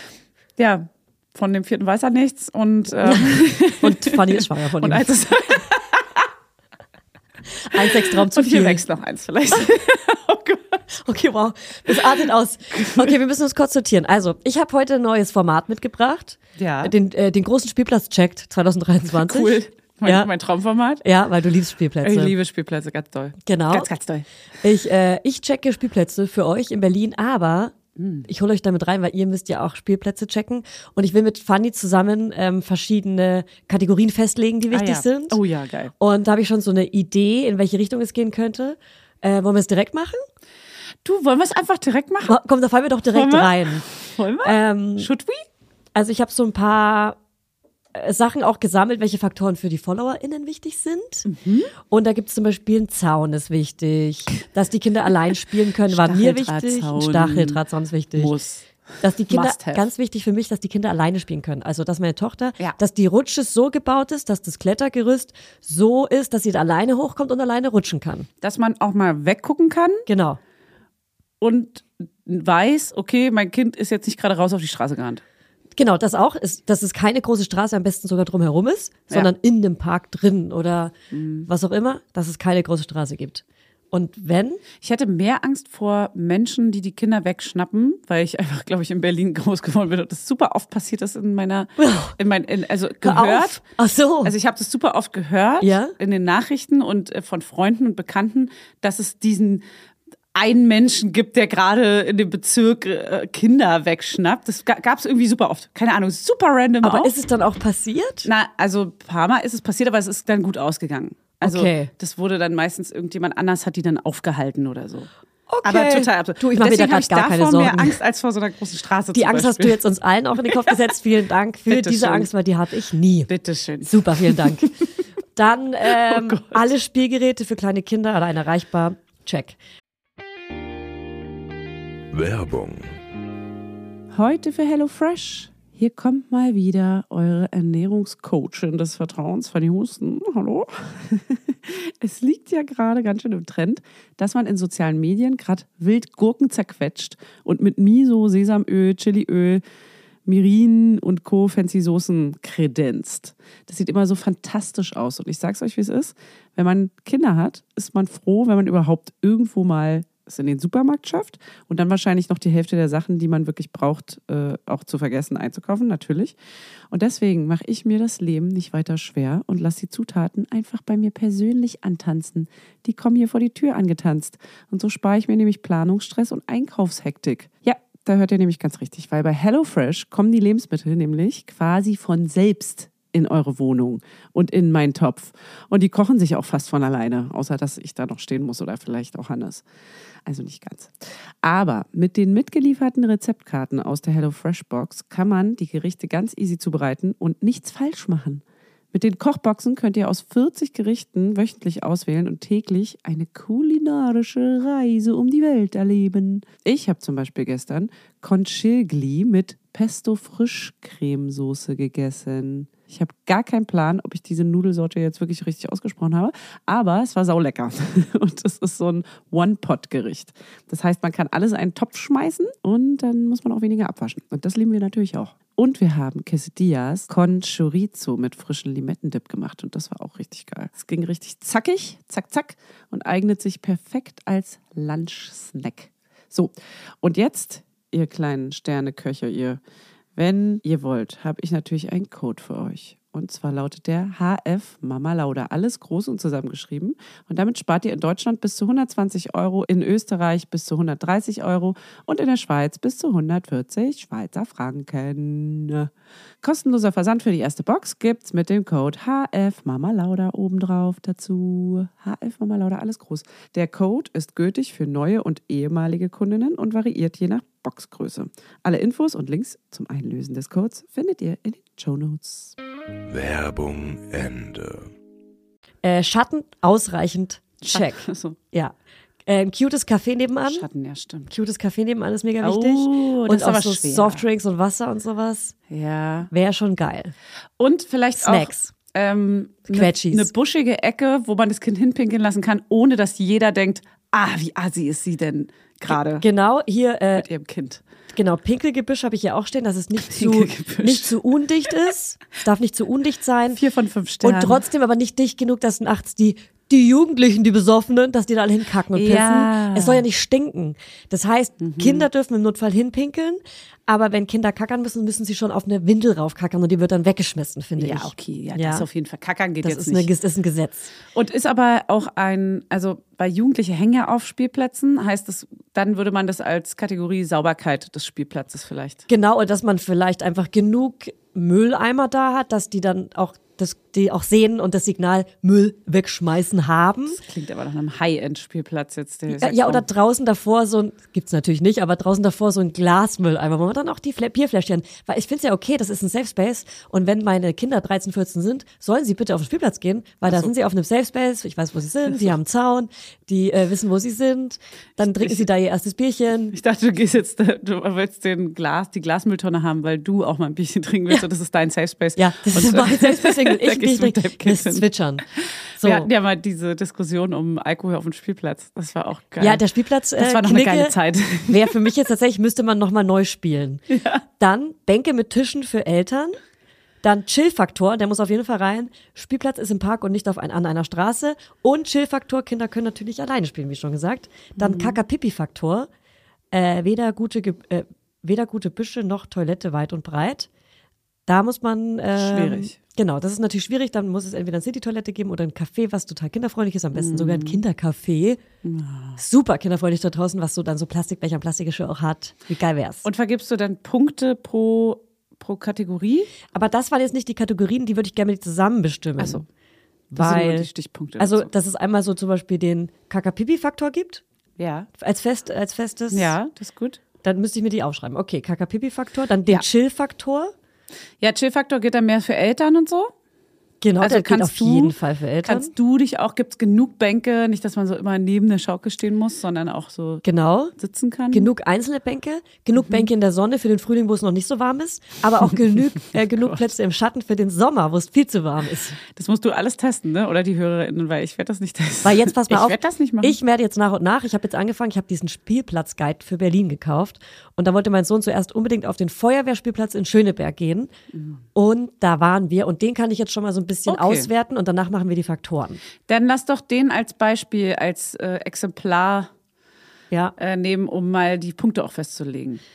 Ja, von dem vierten weiß er nichts und, ähm, Und Fanny ist schwanger von und ihm. als es Ein Sextraum zu Und hier viel. wächst noch eins vielleicht. oh Gott. Okay, wow. Das artet aus. Okay, wir müssen uns kurz sortieren. Also, ich habe heute ein neues Format mitgebracht. Ja. Den, äh, den großen Spielplatz checkt 2023. Cool. Mein, Ja. mein Traumformat. Ja, weil du liebst Spielplätze. Ich liebe Spielplätze, ganz toll. Genau. Ganz, ganz toll. Ah, Ich, äh, ich checke Spielplätze für euch in Berlin, aber Hm. ich hole euch damit rein, weil ihr müsst ja auch Spielplätze checken. Und ich will mit Fanny zusammen ähm, verschiedene Kategorien festlegen, die wichtig ja. sind. Oh ja, geil. Und da habe ich schon so eine Idee, in welche Richtung es gehen könnte. Äh, wollen wir es direkt machen? Du, wollen wir es einfach direkt machen? Ma- Komm, da fallen wir doch direkt Wollen wir? rein. Wollen wir? Ähm, Should we? also ich habe so ein paar äh, Sachen auch gesammelt, welche Faktoren für die FollowerInnen wichtig sind. Mhm. Und da gibt es zum Beispiel ein Zaun ist wichtig, dass die Kinder allein spielen können, war mir wichtig. Ein Stacheldrahtzaun. Stacheldrahtzaun ist wichtig. Muss. Dass die Kinder, Must have. ganz wichtig für mich, dass die Kinder alleine spielen können. Also, dass meine Tochter, Ja. dass die Rutsche so gebaut ist, dass das Klettergerüst so ist, dass sie da alleine hochkommt und alleine rutschen kann. Dass man auch mal weggucken kann Genau. und weiß, okay, mein Kind ist jetzt nicht gerade raus auf die Straße gerannt. Genau, das auch ist, dass es keine große Straße am besten sogar drumherum ist, Ja. Mhm. sondern in dem Park drin oder was auch immer, dass es keine große Straße gibt. Und wenn, Ich hätte mehr Angst vor Menschen, die die Kinder wegschnappen, weil ich einfach, glaube ich, in Berlin groß geworden bin und das super oft passiert ist in meiner, in mein, in, also Hör auf. gehört. Ach so. Also ich habe das super oft gehört Ja? in den Nachrichten und äh, von Freunden und Bekannten, dass es diesen einen Menschen gibt, der gerade in dem Bezirk äh, Kinder wegschnappt. Das gab es irgendwie super oft. Keine Ahnung, super random aber auch. ist es dann auch passiert? Na, also ein paar Mal ist es passiert, aber es ist dann gut ausgegangen. Also Okay. das wurde dann meistens irgendjemand anders hat die dann aufgehalten oder so. Okay. Aber total absurd. Du, ich mach mir da Deswegen grad hab ich gar davor keine Sorgen. mehr Angst als vor so einer großen Straße. Die zum Angst hast du Beispiel. jetzt uns allen auch in den Kopf gesetzt. Vielen Dank für Bitte diese schön. Angst, weil die habe ich nie. Bitteschön. Super, vielen Dank. Dann ähm, Oh Gott. alle Spielgeräte für kleine Kinder allein erreichbar. Check. Werbung. Heute für HelloFresh. Hier kommt mal wieder eure Ernährungscoachin des Vertrauens, Fanny Husten. Hallo. es liegt ja gerade ganz schön im Trend, dass man in sozialen Medien gerade wild Gurken zerquetscht und mit Miso, Sesamöl, Chiliöl, Mirin und Co. fancy Soßen kredenzt. Das sieht immer so fantastisch aus. Und ich sag's euch, wie es ist. Wenn man Kinder hat, ist man froh, wenn man überhaupt irgendwo mal es in den Supermarkt schafft und dann wahrscheinlich noch die Hälfte der Sachen, die man wirklich braucht, äh, auch zu vergessen einzukaufen, natürlich. Und deswegen mache ich mir das Leben nicht weiter schwer und lasse die Zutaten einfach bei mir persönlich antanzen. Die kommen hier vor die Tür angetanzt. Und so spare ich mir nämlich Planungsstress und Einkaufshektik. Ja, da hört ihr nämlich ganz richtig, weil bei HelloFresh kommen die Lebensmittel nämlich quasi von selbst in eure Wohnung und in meinen Topf. Und die kochen sich auch fast von alleine, außer dass ich da noch stehen muss oder vielleicht auch Hannes. Also nicht ganz. Aber mit den mitgelieferten Rezeptkarten aus der HelloFresh-Box kann man die Gerichte ganz easy zubereiten und nichts falsch machen. Mit den Kochboxen könnt ihr aus 40 Gerichten wöchentlich auswählen und täglich eine kulinarische Reise um die Welt erleben. Ich habe zum Beispiel gestern Conchigli mit Pesto Frischcremesoße gegessen. Ich habe gar keinen Plan, ob ich diese Nudelsorte jetzt wirklich richtig ausgesprochen habe, aber es war saulecker. Und es ist so ein One-Pot-Gericht. Das heißt, man kann alles in einen Topf schmeißen und dann muss man auch weniger abwaschen. Und das lieben wir natürlich auch. Und wir haben Quesadillas con Chorizo mit frischen Limettendip gemacht und das war auch richtig geil. Es ging richtig zackig, zack, zack und eignet sich perfekt als Lunch-Snack. So, und jetzt, ihr kleinen Sterneköche, ihr, wenn ihr wollt, habe ich natürlich einen Code für euch. Und zwar lautet der HF Mama Lauda. Alles groß und zusammengeschrieben. Und damit spart ihr in Deutschland bis zu 120 Euro, in Österreich bis zu 130 Euro und in der Schweiz bis zu 140 Schweizer Franken. Kostenloser Versand für die erste Box gibt's mit dem Code HF Mama Lauda obendrauf dazu. HF Mama Lauda, alles groß. Der Code ist gültig für neue und ehemalige Kundinnen und variiert je nach Boxgröße. Alle Infos und Links zum Einlösen des Codes findet ihr in den Show Notes. Werbung Ende. Äh, Schatten ausreichend. Check. Achso, Ja. Äh, ein cutes Café nebenan. Schatten, ja, stimmt. Cutes Café nebenan ist mega Oh, wichtig. das und ist auch aber so schwer. Softdrinks und Wasser und sowas. Ja. Wäre schon geil. Und vielleicht Snacks. auch ähm, eine Quetschis. ne buschige Ecke, wo man das Kind hinpinkeln lassen kann, ohne dass jeder denkt, ah, wie assi ist sie denn gerade Genau, hier, äh, mit ihrem Kind. genau, Pinkelgebüsch habe ich hier auch stehen, dass es nicht zu, Pinkelgebüsch. nicht zu undicht ist. Es darf nicht zu undicht sein. Vier von fünf Sternen. Und trotzdem aber nicht dicht genug, dass nachts die, die Jugendlichen, die Besoffenen, dass die da alle hinkacken und pissen. Ja. Mhm. Es soll ja nicht stinken. Das heißt, Kinder dürfen im Notfall hinpinkeln, aber wenn Kinder kackern müssen, müssen sie schon auf eine Windel raufkackern und die wird dann weggeschmissen, finde ich. ja, okay, ja, das auf jeden Fall. Kackern geht das jetzt ist, nicht. eine, das ist ein Gesetz. Und ist aber auch ein, also bei Jugendliche hängen ja auf Spielplätzen, heißt es, dann würde man das als Kategorie Sauberkeit des Spielplatzes vielleicht. Genau, und dass man vielleicht einfach genug Mülleimer da hat, dass die dann auch das die auch sehen und das Signal Müll wegschmeißen haben. Das klingt aber nach einem High-End-Spielplatz jetzt. der Ja, sagt, ja, komm. oder draußen davor so ein, gibt's natürlich nicht, aber draußen davor so ein Glasmülleimer, wo man dann auch die Fla- Bierfläschchen, weil ich finde es ja okay, das ist ein Safe Space und wenn meine Kinder 13, 14 sind, sollen sie bitte auf den Spielplatz gehen, weil da sind sie auf einem Safe Space, ich weiß, wo sie sind, die haben einen Zaun, die äh, wissen, wo sie sind, dann trinken sie da ihr erstes Bierchen. Ich dachte, du gehst jetzt, da- du willst den Glas, die Glasmülltonne haben, weil du auch mal ein bisschen trinken willst und das ist dein Safe Space. Ja, das und, äh, ist mein Safe Space, deswegen will da ich ein Bier gehst du mit trinken. deinem Kind Das hin. zwitschern. So. Wir hatten ja mal diese Diskussion um Alkohol auf dem Spielplatz. Das war auch geil. Ja, der Spielplatz. Das äh, war noch Knicke eine geile Zeit. Wäre für mich jetzt tatsächlich, müsste man nochmal neu spielen. Dann Bänke mit Tischen für Eltern. Dann Chill-Faktor, der muss auf jeden Fall rein. Spielplatz ist im Park und nicht auf ein, an einer Straße. Und Chill-Faktor, Kinder können natürlich alleine spielen, wie schon gesagt. Dann Mhm. Kaka-Pipi-Faktor, äh, weder, gute Ge äh, weder gute Büsche noch Toilette weit und breit. Da muss man. ähm, Schwierig. Genau, das ist natürlich schwierig. Dann muss es entweder eine City-Toilette geben oder ein Café, was total kinderfreundlich ist. Am besten Mhm. sogar ein Kindercafé. Super kinderfreundlich da draußen, was so dann so Plastikbecher und Plastikgeschirr auch hat. Wie geil wär's. Und vergibst du dann Punkte pro, pro Kategorie? Aber das waren jetzt nicht die Kategorien, die würde ich gerne mit zusammen bestimmen. so. Das sind nur Weil, die Stichpunkte. also, dazu. dass es einmal so zum Beispiel den Kakapipi-Faktor gibt, ja. als, fest, als festes. Ja, das ist gut. Dann müsste ich mir die aufschreiben. Okay, Kakapipi-Faktor, dann den Ja. Chill-Faktor. Ja, Chill-Faktor geht dann mehr für Eltern und so. Genau, Also der geht kannst auf du- jeden Fall für Eltern. Kannst du dich auch, gibt es genug Bänke, nicht, dass man so immer neben der Schaukel stehen muss, sondern auch so Genau. sitzen kann? Genug einzelne Bänke, genug Mhm. Bänke in der Sonne für den Frühling, wo es noch nicht so warm ist, aber auch genug, äh, Oh genug Plätze im Schatten für den Sommer, wo es viel zu warm ist. Das musst du alles testen, ne? Oder die HörerInnen, weil ich werde das nicht testen. Weil jetzt pass mal ich auf, Ich werde das nicht machen. ich werde jetzt nach und nach, ich habe jetzt angefangen, ich habe diesen Spielplatzguide für Berlin gekauft und da wollte mein Sohn zuerst unbedingt auf den Feuerwehrspielplatz in Schöneberg gehen und da waren wir und den kann ich jetzt schon mal so ein bisschen Mhm. Okay. auswerten und danach machen wir die Faktoren. Dann lass doch den als Beispiel, als äh, Exemplar Ja, äh, nehmen, um mal die Punkte auch festzulegen.